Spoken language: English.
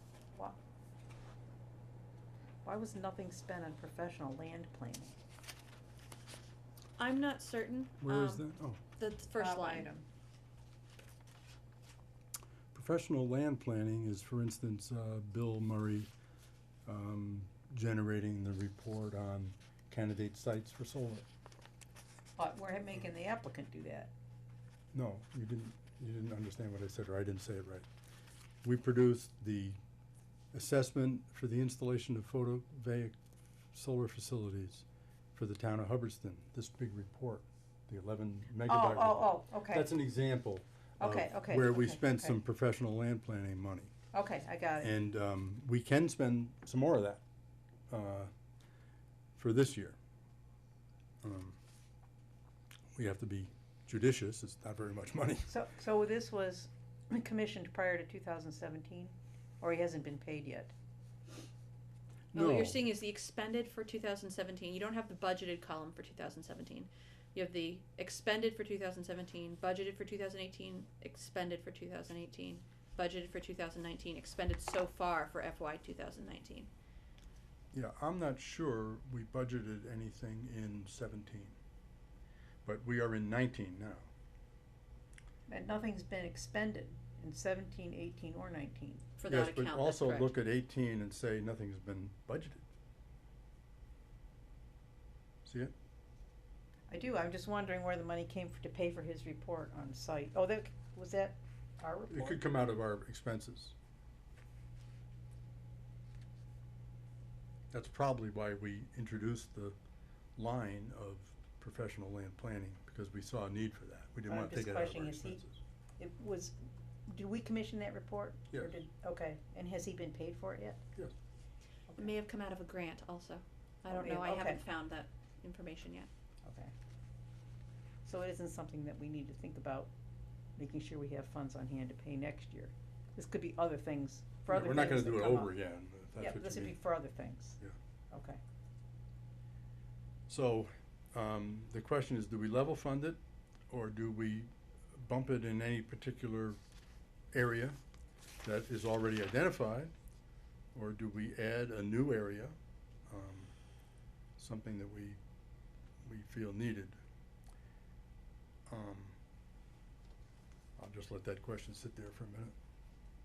Why was nothing spent on professional land planning? I'm not certain, Where is um, that? Oh, the th- first Top line, item. professional land planning is, for instance, uh, Bill Murray, um, generating the report on candidate sites for solar. But we're making the applicant do that. No, you didn't, you didn't understand what I said, or I didn't say it right. We produced the assessment for the installation of photovoltaic solar facilities for the town of Hubbardston, this big report, the eleven megabyte. Oh, report. oh, oh, okay, That's an example of Okay, okay, where we okay, spent okay. some professional land planning money. okay, I got it. And um, we can spend some more of that uh, for this year. Um, We have to be judicious, it's not very much money. So, so this was commissioned prior to two thousand seventeen, or he hasn't been paid yet? no, what No. you're seeing is the expended for two thousand seventeen, you don't have the budgeted column for two thousand seventeen. You have the expended for two thousand seventeen, budgeted for two thousand eighteen, expended for two thousand eighteen, budgeted for two thousand nineteen, expended so far for FY two thousand nineteen. Yeah, I'm not sure we budgeted anything in seventeen, but we are in nineteen now. And nothing's been expended in seventeen, eighteen, or nineteen. For that Yes, account, that's correct. but also look at eighteen and say nothing's been budgeted. See it? I do, I'm just wondering where the money came for, to pay for his report on site. Oh, that, was that our It report? could come out of our expenses. That's probably why we introduced the line of professional land planning, because we saw a need for that. We didn't I'm wanna just take it out of our questioning, is he- expenses. It was, do we commission that report? Or Yes. did- Okay, and has he been paid for it yet? Yes. It may have come out of a grant also. I Oh, don't may know, I have- okay. haven't found that information yet. Okay. So it isn't something that we need to think about, making sure we have funds on hand to pay next year. This could be other things, for Yeah, other We're things not gonna that do it come up. over again, if Yeah, but that's what this you would mean. be for other things. Yeah. Okay, So, um, the question is, do we level fund it, or do we bump it in any particular area that is already identified? Or do we add a new area, um, something that we, we feel needed? Um, I'll just let that question sit there for a minute.